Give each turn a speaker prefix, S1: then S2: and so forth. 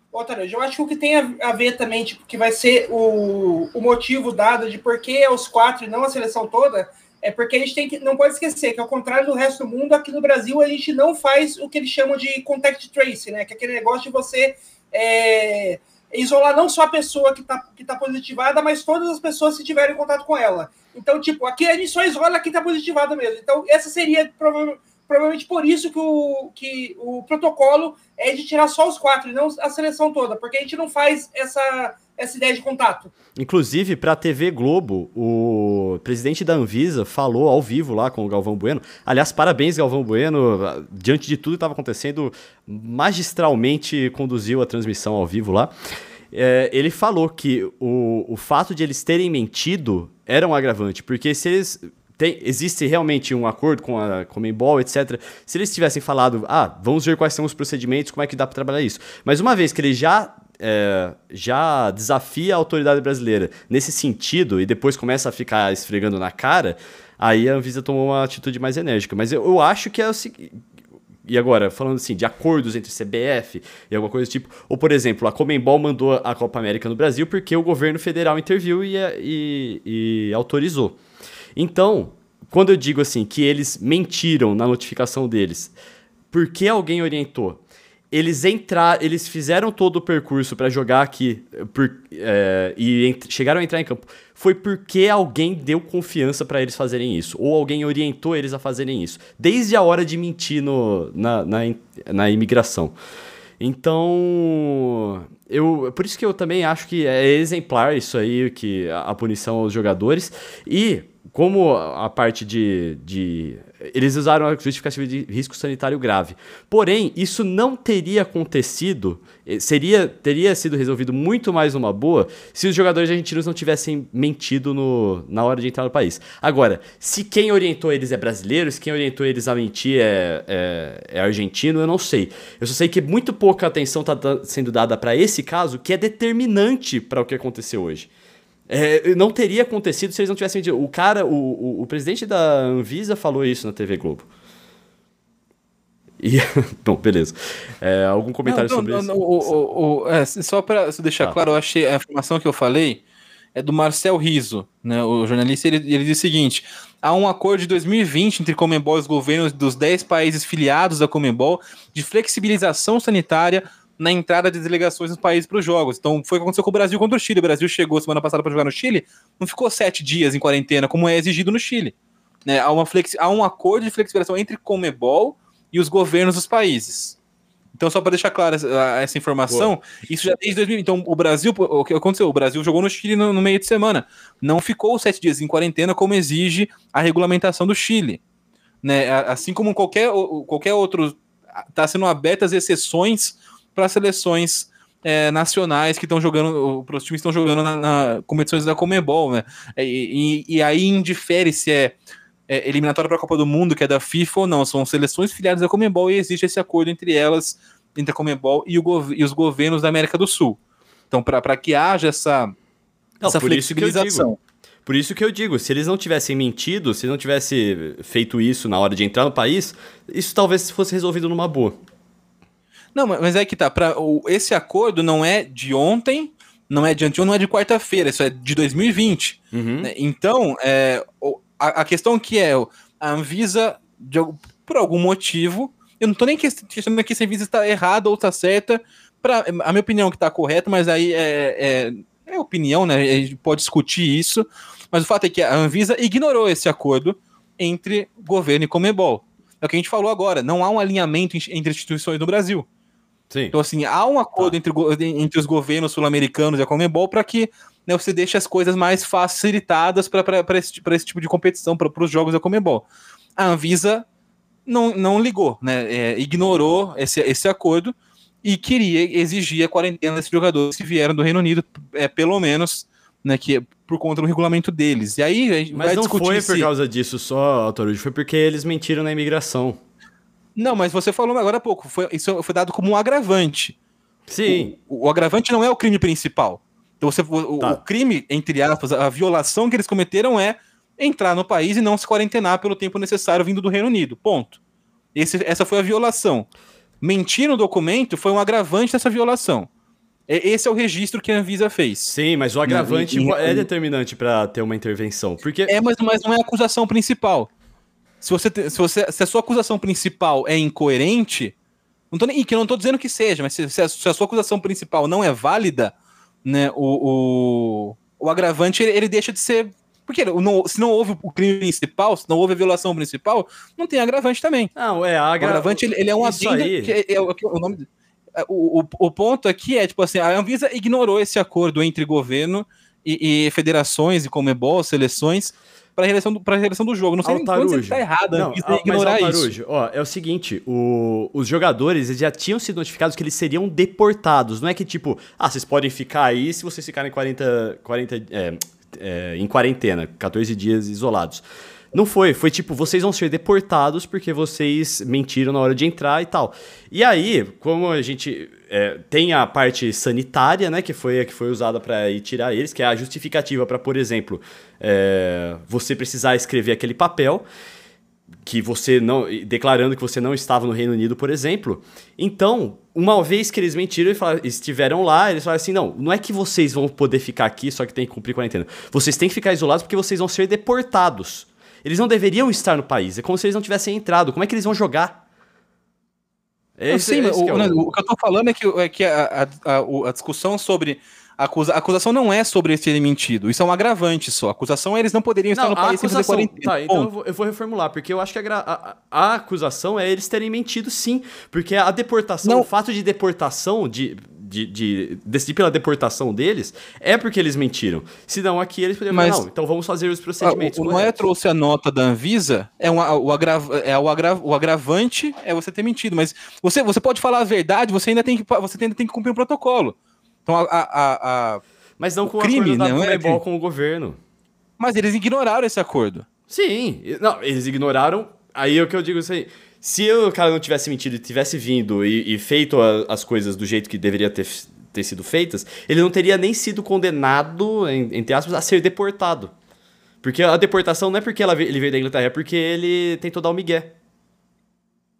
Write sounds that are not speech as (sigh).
S1: Ô, eu acho que o que tem a, ver também, tipo, que vai ser o, o motivo dado de por que os quatro e não a seleção toda, é porque a gente tem que, não pode esquecer que, ao contrário do resto do mundo, aqui no Brasil a gente não faz o que eles chamam de contact tracing, né? Que é aquele negócio de você é, isolar não só a pessoa que está que tá positivada, mas todas as pessoas que tiverem contato com ela. Então, tipo, aqui a gente só isola quem está positivado mesmo. Então, essa seria provavelmente provavelmente por isso que o, que o protocolo é de tirar só os quatro e não a seleção toda, porque a gente não faz essa, essa ideia de contato.
S2: Inclusive, para a TV Globo, o presidente da Anvisa falou ao vivo lá com o Galvão Bueno. Aliás, parabéns, Galvão Bueno. Diante de tudo que estava acontecendo, magistralmente conduziu a transmissão ao vivo lá. É, ele falou que o, o fato de eles terem mentido era um agravante, porque se eles tem, existe realmente um acordo com a Comembol, etc. Se eles tivessem falado, ah, vamos ver quais são os procedimentos, como é que dá para trabalhar isso. Mas uma vez que ele já é, já desafia a autoridade brasileira nesse sentido e depois começa a ficar esfregando na cara, aí a Anvisa tomou uma atitude mais enérgica. Mas eu, eu acho que é o seguinte. E agora, falando assim, de acordos entre CBF e alguma coisa do tipo. Ou, por exemplo, a Comembol mandou a Copa América no Brasil porque o governo federal interviu e, e, e autorizou. Então, quando eu digo assim que eles mentiram na notificação deles, porque alguém orientou? Eles entraram, eles fizeram todo o percurso para jogar aqui por, é, e chegaram a entrar em campo. Foi porque alguém deu confiança para eles fazerem isso, ou alguém orientou eles a fazerem isso, desde a hora de mentir no, na, na, na imigração. Então, eu, por isso que eu também acho que é exemplar isso aí, que a, a punição aos jogadores. E como a parte de, de. Eles usaram a justificativa de risco sanitário grave. Porém, isso não teria acontecido, eh, seria, teria sido resolvido muito mais numa boa se os jogadores argentinos não tivessem mentido no, na hora de entrar no país. Agora, se quem orientou eles é brasileiro, se quem orientou eles a mentir é, é, é argentino, eu não sei. Eu só sei que muito pouca atenção está sendo dada para esse caso, que é determinante para o que aconteceu hoje. É, não teria acontecido se eles não tivessem O cara, o, o, o, presidente da Anvisa falou isso na TV Globo. E, (laughs) bom, beleza. É, algum comentário não, não, sobre não, isso?
S3: O, é, só para deixar tá. claro, eu achei a informação que eu falei é do Marcel Riso, né, o jornalista, ele, ele diz o seguinte: há um acordo de 2020 entre Comembol e os governos dos 10 países filiados da Comembol de flexibilização sanitária na entrada de delegações nos países para os jogos. Então foi o que aconteceu com o Brasil contra o Chile. O Brasil chegou semana passada para jogar no Chile, não ficou sete dias em quarentena, como é exigido no Chile. Né? Há, uma flexi há um acordo de flexibilização entre Comebol e os governos dos países. Então, só para deixar clara essa, essa informação, Boa. isso já desde 2000. Então, o Brasil, o que aconteceu? O Brasil jogou no Chile no, no meio de semana. Não ficou sete dias em quarentena, como exige a regulamentação do Chile. Né? Assim como qualquer, qualquer outro. Está sendo abertas exceções para seleções é, nacionais que estão jogando, para os times que estão jogando na, na competições da Comebol, né? É, e, e, e aí indifere se é, é eliminatória para a Copa do Mundo, que é da FIFA ou não, são seleções filiadas da Comebol e existe esse acordo entre elas, entre a Comebol e, o, e os governos da América do Sul. Então, para que haja essa
S2: Não,
S3: essa
S2: por isso que eu
S3: flexibilização.
S2: digo. Por isso que eu digo, se eles não tivessem mentido, se não tivesse feito isso na hora de entrar no país, isso talvez fosse resolvido numa boa.
S3: Não, mas é que tá. Pra, esse acordo não é de ontem, não é de anteontem, não é de quarta-feira, isso é de 2020.
S2: Uhum.
S3: né? Então, é, a, a questão que é, a Anvisa, de por algum motivo, eu não tô nem ques- questionando aqui se a Anvisa está errada ou está certa, pra, a minha opinião que tá correta, mas aí é, é, é opinião, né? A gente pode discutir isso, mas o fato é que a Anvisa ignorou esse acordo entre governo e Comebol. É o que a gente falou agora, não há um alinhamento entre instituições no Brasil.
S2: Sim.
S3: Então, assim, há um acordo
S2: Tá.
S3: entre, entre os governos sul-americanos e a Comebol para que né, você deixe as coisas mais facilitadas para esse, pra esse tipo de competição, para os jogos da Comebol. A Anvisa não, não ligou, né, é, ignorou esse, esse acordo e queria exigir a quarentena desses jogadores que vieram do Reino Unido, é, pelo menos, né, que é por conta do regulamento deles. E aí a gente
S2: Mas não foi por
S3: se-
S2: causa disso só, Autorude, foi porque eles mentiram na imigração.
S3: Não, mas você falou agora há pouco, foi, isso foi dado como um agravante.
S2: Sim.
S3: O, o agravante não é o crime principal. Então você, o,
S2: Tá.
S3: o crime, entre aspas, a violação que eles cometeram é entrar no país e não se quarentenar pelo tempo necessário vindo do Reino Unido. Ponto. Esse- essa foi a violação. Mentir no documento foi um agravante dessa violação. E- Esse é o registro que a Anvisa fez.
S2: Sim, mas o agravante
S3: e- e-
S2: é determinante pra ter uma intervenção. Porque.
S3: É, mas, mas não é a acusação principal. Se, você, te- se, você, se a sua acusação principal é incoerente, não tô nem, e que eu não estou dizendo que seja, mas se, se a, se a sua acusação principal não é válida, né, o, o, o agravante ele, ele deixa de ser. Porque não- se não houve o crime principal, se não houve a violação principal, não tem agravante também.
S2: Não, é, a
S3: O
S2: agra...
S3: agravante ele, ele é um adendo que é, é o, que o nome. é, O, o, o ponto aqui é, tipo assim, a Anvisa ignorou esse acordo entre governo e, e federações e Comebol, seleções, para a realização, do- pra realização do jogo. Não sei nem
S2: Altarujo.
S3: você tá errado, a
S2: Não, ah, mas,
S3: ignorar isso.
S2: Altarujo, Ó, é o seguinte, o- os jogadores já tinham sido notificados que eles seriam deportados. Não é que tipo, ah, vocês podem ficar aí se vocês ficarem 40, 40 é, é, em quarentena, 14 dias isolados. Não foi, foi tipo, vocês vão ser deportados porque vocês mentiram na hora de entrar e tal. E aí, como a gente é, tem a parte sanitária, né, que foi a que foi usada para ir tirar eles, que é a justificativa para, por exemplo, é, você precisar escrever aquele papel que você não declarando que você não estava no Reino Unido, por exemplo. Então, uma vez que eles mentiram e estiveram lá, eles falaram assim: "Não, não é que vocês vão poder ficar aqui, só que tem que cumprir quarentena. Vocês têm que ficar isolados porque vocês vão ser deportados. Eles não deveriam estar no país. É como se eles não tivessem entrado. Como é que eles vão jogar?" Esse-
S3: sei, mas
S2: esse
S3: o,
S2: que é o-
S3: né, o que eu tô falando é que, é que a, a, a- a discussão sobre. A acusa, a acusação não é sobre eles terem mentido. Isso é um agravante só. A acusação é eles não poderiam estar
S2: Não,
S3: no país sem
S2: acusação.
S3: quarentena.
S2: Tá, então eu vou, eu vou reformular, porque eu acho que a, gra- a- a acusação é eles terem mentido sim. Porque a deportação,
S3: Não.
S2: o fato de deportação, de, de, de decidir pela deportação deles, é porque eles mentiram. Se não, aqui eles poderiam
S3: Mas-
S2: falar, não, então vamos fazer os procedimentos.
S3: o, o Noé trouxe a nota da Anvisa, é, um, o, agra, é o, agra, o agravante é você ter mentido, mas você, você pode falar a verdade, você ainda tem que, você ainda tem que cumprir um protocolo. Então, a, a- a- a-
S2: Mas não
S3: o
S2: com o
S3: crime,
S2: acordo da
S3: né, não é crime.
S2: com o governo.
S3: mas eles ignoraram esse acordo.
S2: Sim, não, eles ignoraram. Aí é o que eu digo isso aí. Se o cara não tivesse mentido e tivesse vindo e, e feito a- as coisas do jeito que deveria ter, ter sido feitas, ele não teria nem sido condenado, em- entre aspas, a ser deportado. Porque a deportação não é porque ele veio da Inglaterra, é porque ele tentou dar o migué.